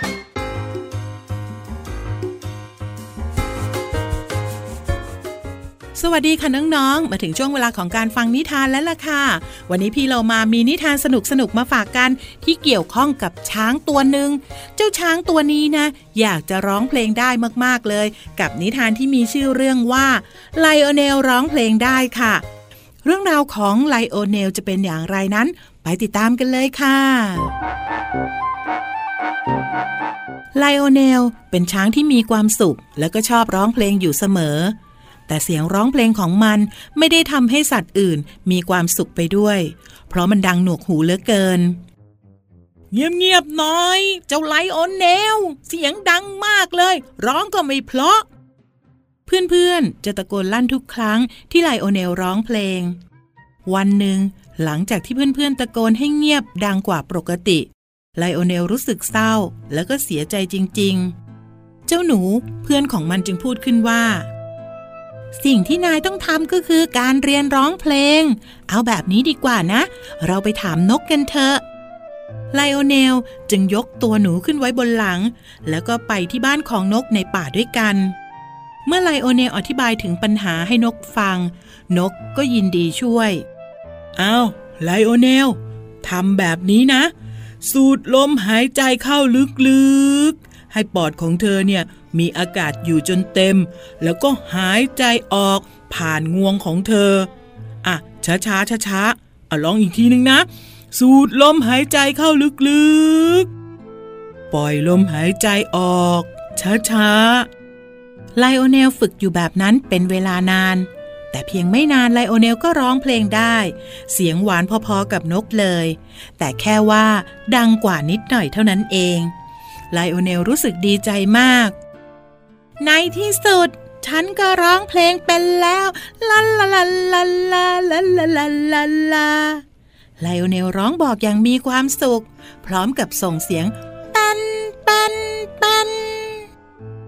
สวัสดีค่ะน้องๆ มาถึงช่วงเวลาของการฟังนิทานแล้วล่ะค่ะ วันนี้พี่เรามามีนิทานสนุกๆ มาฝากกันที่เกี่ยวข้องกับช้างตัวหนึ่ง เจ้าช้างตัวนี้นะ อยากจะร้องเพลงได้มากๆเลย กับนิทานที่มีชื่อเรื่องว่าไลโอเนลร้องเพลงได้ค่ะ เรื่องราวของไลโอเนลจะเป็นอย่างไรนั้น ไปติดตามกันเลยค่ะ ไลโอเนลเป็นช้างที่มีความสุข และก็ชอบร้องเพลงอยู่เสมอ แต่เสียงร้องเพลงของมันไม่ได้ทำให้สัตว์อื่นมีความสุขไปด้วย เพราะมันดังหนวกหูเหลือเกิน เงียบๆหน้อย เจ้าไลโอเนลเสียงดังมากเลย ร้องก็ไม่เพราะ เพื่อนๆ จะตะโกนลั่นทุกครั้งที่ไลโอเนลร้องเพลง วันหนึ่ง หลังจากที่เพื่อนๆ ตะโกนให้เงียบดังกว่าปกติ ไลโอเนลรู้สึกเศร้าแล้วก็เสียใจจริงๆ เจ้าหนูเพื่อนของมันจึงพูดขึ้นว่า สิ่งที่นายต้องทำก็คือการเรียนร้องเพลง เอาแบบนี้ดีกว่านะ เราไปถามนกกันเถอะ ไลโอเนลจึงยกตัวหนูขึ้นไว้บนหลัง แล้วก็ไปที่บ้านของนกในป่าด้วยกัน เมื่อไลโอเนลอธิบายถึงปัญหาให้นกฟัง นกก็ยินดีช่วย เอาไลโอเนลทำแบบนี้นะ สูดลมหายใจเข้าลึกๆ ให้ปอดของเธอเนี่ยมีอากาศอยู่จนเต็ม แล้วก็หายใจออกผ่านงวงของเธอ อ่ะ ช้าช้าช้าช้าๆอ่ะลองอีกทีนึงนะ สูดลมหายใจเข้าลึกๆ ปล่อยลมหายใจออก ช้าช้าๆไลโอเนลฝึกอยู่แบบนั้นเป็นเวลานาน แต่เพียงไม่นานไลโอเนลก็ร้องเพลงได้ เสียงหวานพอๆกับนกเลย แต่แค่ว่าดังกว่านิดหน่อยเท่านั้นเอง ไลโอเนลรู้สึกดีใจมาก ในที่สุด ฉันก็ร้องเพลงเป็นแล้วลาลาลาลาลาลาลาลาลาลาไลโอเนลร้องบอกอย่างมีความสุข พร้อมกับส่งเสียง ปันปันปัน